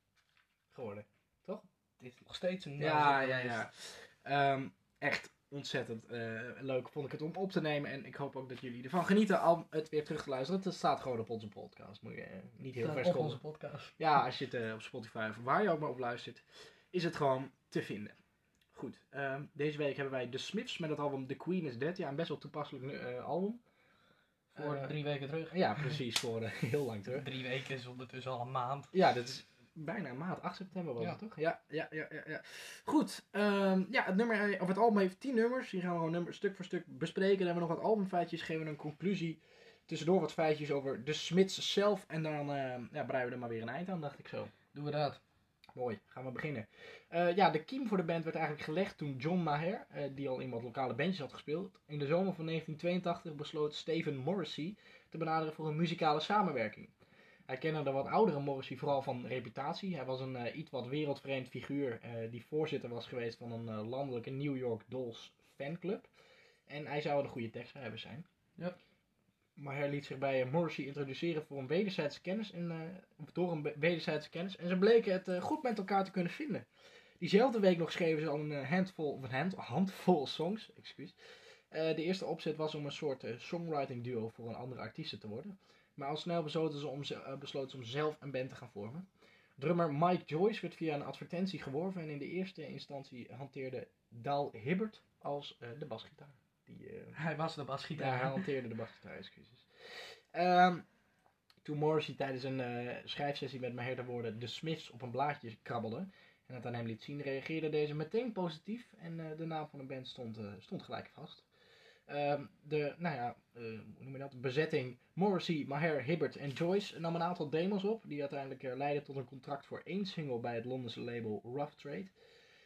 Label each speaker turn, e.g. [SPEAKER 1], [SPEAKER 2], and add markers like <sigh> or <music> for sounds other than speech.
[SPEAKER 1] Geworden.
[SPEAKER 2] Dit is nog steeds een...
[SPEAKER 1] Ja, ja, ja. Ehm, echt ontzettend eh, leuk vond ik het om op te nemen. En ik hoop ook dat jullie ervan genieten om het weer terug te luisteren. Het staat gewoon op onze podcast. Moet je eh, niet heel ver
[SPEAKER 2] op onze podcast.
[SPEAKER 1] Ja, als je het eh, op Spotify of waar je ook maar op luistert, is het gewoon te vinden. Goed, ehm, deze week hebben wij The Smiths met het album The Queen is Dead. Ja, een best wel toepasselijk eh, album.
[SPEAKER 2] Voor
[SPEAKER 1] Eh,
[SPEAKER 2] drie weken terug.
[SPEAKER 1] Ja, precies, voor eh, <laughs> heel lang terug.
[SPEAKER 2] Drie weken is ondertussen al een maand.
[SPEAKER 1] Ja, dat is bijna een maand, 8 september was
[SPEAKER 2] Ja.
[SPEAKER 1] het toch? Ja, ja, ja, ja. ja. Goed, ehm, ja, het, nummer, of het album heeft 10 nummers. Die gaan we gewoon nummer, stuk voor stuk bespreken. Dan hebben we nog wat albumfeitjes, geven we een conclusie. Tussendoor wat feitjes over de Smiths zelf. En dan ehm, ja, breien we er maar weer een eind aan, dacht ik zo.
[SPEAKER 2] Doen we dat.
[SPEAKER 1] Mooi, gaan we beginnen. Eh, ja, de kiem voor de band werd eigenlijk gelegd toen John Maher, eh, die al in wat lokale bandjes had gespeeld, in de zomer van 1982 besloot Steven Morrissey te benaderen voor een muzikale samenwerking. Hij kende de wat oudere Morrissey vooral van reputatie. Hij was een eh, iets wat wereldvreemd figuur die voorzitter was geweest van een landelijke New York Dolls fanclub. En hij zou een goede tekstschrijver zijn.
[SPEAKER 2] Ja.
[SPEAKER 1] Maher liet zich bij eh, Morrissey introduceren voor een wederzijdse kennis en, of door een wederzijdse kennis. En ze bleken het eh, goed met elkaar te kunnen vinden. Diezelfde week nog schreven ze al een handvol, of hand, <laughs> handvol songs. Excuus. Eh, de eerste opzet was om een soort songwriting duo voor een andere artiesten te worden. Maar al snel besloten ze om, ze, om zelf een band te gaan vormen. Drummer Mike Joyce werd via een advertentie geworven en in de eerste instantie hanteerde Dal Hibbert als de basgitaar. Die, eh,
[SPEAKER 2] Hij was de basgitaar.
[SPEAKER 1] hij hanteerde de basgitaar, excuses. Ehm, toen Morrissey tijdens een eh, schrijfsessie met Maher de woorden de Smiths op een blaadje krabbelde en het aan hem liet zien, reageerde deze meteen positief en eh, de naam van de band stond, stond gelijk vast. Ehm, de, nou ja, hoe noem je dat? Bezetting Morrissey, Maher, Hibbert en Joyce nam een aantal demos op, die uiteindelijk leidden tot een contract voor één single bij het Londense label Rough Trade.